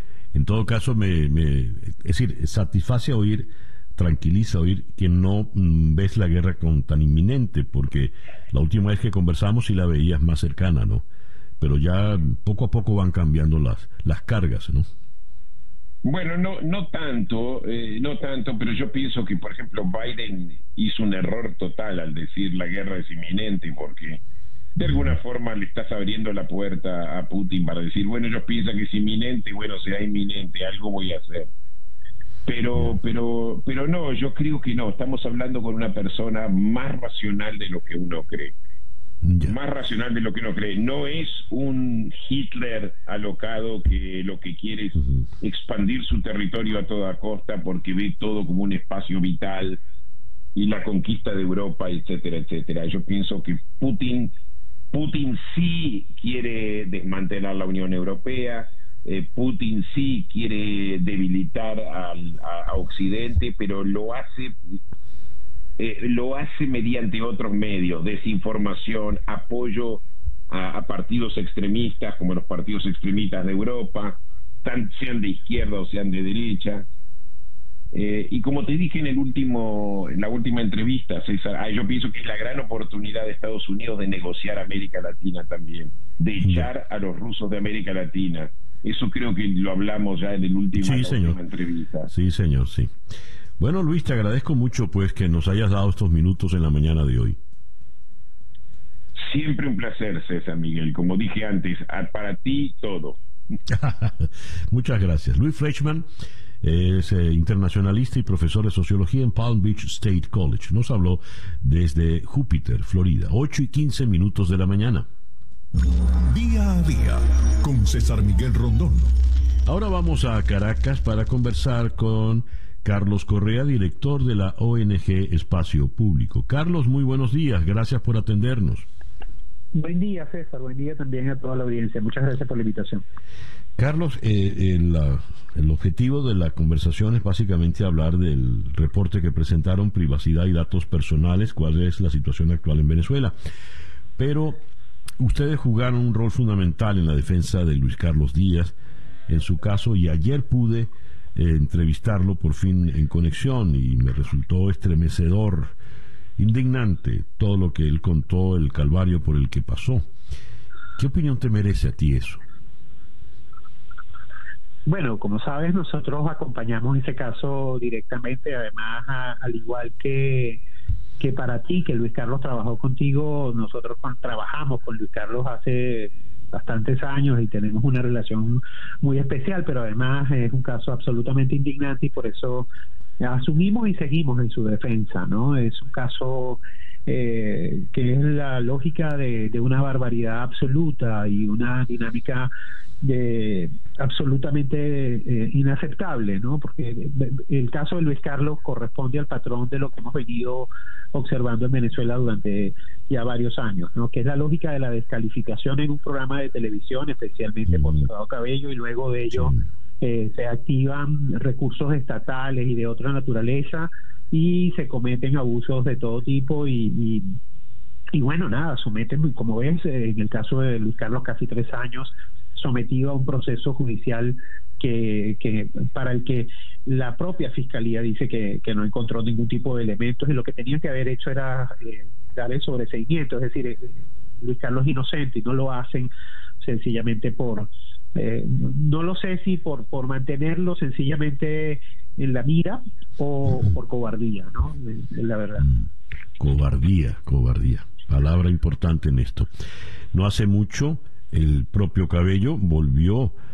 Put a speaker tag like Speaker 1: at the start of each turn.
Speaker 1: En todo caso, me, es decir, satisface oír, tranquiliza oír que no mm, ves la guerra con tan inminente, porque la última vez que conversamos sí la veías más cercana, ¿no? Pero ya poco a poco van cambiando las, las cargas, ¿no?
Speaker 2: Bueno, no, no tanto, eh, no tanto, pero yo pienso que, por ejemplo, Biden hizo un error total al decir la guerra es inminente, porque de alguna forma le estás abriendo la puerta a Putin para decir, bueno, ellos piensan que es inminente, bueno, sea inminente, algo voy a hacer. Pero, pero, pero no, yo creo que no, estamos hablando con una persona más racional de lo que uno cree. Más racional de lo que uno cree. No es un Hitler alocado que lo que quiere es expandir su territorio a toda costa porque ve todo como un espacio vital y la conquista de Europa, etcétera, etcétera. Yo pienso que Putin Putin sí quiere desmantelar la Unión Europea, eh, Putin sí quiere debilitar a, Occidente, pero lo hace eh, lo hace mediante otros medios, desinformación, apoyo a, partidos extremistas como los partidos extremistas de Europa, sean de izquierda o sean de derecha. Eh, y como te dije en el último, en la última entrevista, César, ah, yo pienso que es la gran oportunidad de Estados Unidos de negociar América Latina también, de echar a los rusos de América Latina. Eso creo que lo hablamos ya en el último
Speaker 1: sí, señor. entrevista. Sí, señor, sí. Bueno, Luis, te agradezco mucho pues que nos hayas dado estos minutos en la mañana de hoy.
Speaker 2: Siempre un placer, César Miguel. Como dije antes, para ti todo.
Speaker 1: Muchas gracias. Luis Fleischman es eh, internacionalista y profesor de sociología en Palm Beach State College. Nos habló desde Júpiter, Florida, 8 y 15 minutos de la mañana.
Speaker 3: Día a día con César Miguel Rondón.
Speaker 1: Ahora vamos a Caracas para conversar con Carlos Correa, director de la ONG Espacio Público. Carlos, muy buenos días, gracias por atendernos.
Speaker 4: Buen día, César. Buen día también a toda la audiencia. Muchas gracias por la invitación.
Speaker 1: Carlos, eh, el, objetivo de la conversación es básicamente hablar del reporte que presentaron Privacidad y Datos Personales, cuál es la situación actual en Venezuela. Pero ustedes jugaron un rol fundamental en la defensa de Luis Carlos Díaz, en su caso, y ayer pude eh, entrevistarlo por fin en conexión y me resultó estremecedor, indignante todo lo que él contó, el calvario por el que pasó. ¿Qué opinión te merece a ti eso?
Speaker 4: Bueno, como sabes, nosotros acompañamos ese caso directamente, además, al igual que, que para ti, que Luis Carlos trabajó contigo, nosotros trabajamos con Luis Carlos hace bastantes años y tenemos una relación muy especial, pero además es un caso absolutamente indignante y por eso asumimos y seguimos en su defensa, ¿no? Es un caso eh, que es la lógica de, una barbaridad absoluta y una dinámica de, absolutamente eh, inaceptable, ¿no? Porque el caso de Luis Carlos corresponde al patrón de lo que hemos venido observando en Venezuela durante ya varios años, ¿no? Que es la lógica de la descalificación en un programa de televisión, especialmente por Salvador Cabello, y luego de ello eh, se activan recursos estatales y de otra naturaleza y se cometen abusos de todo tipo y, y, bueno, nada, someten, como ves, en el caso de Luis Carlos, casi tres años sometido a un proceso judicial que, que para el que la propia fiscalía dice que, que no encontró ningún tipo de elementos y lo que tenían que haber hecho era eh, dar el sobreseimiento, es decir, eh, Luis Carlos es inocente y no lo hacen sencillamente por, eh, no lo sé si por, por mantenerlo sencillamente en la mira o por cobardía, ¿no? Es la verdad.
Speaker 1: Cobardía, cobardía. Palabra importante en esto. No hace mucho el propio Cabello volvió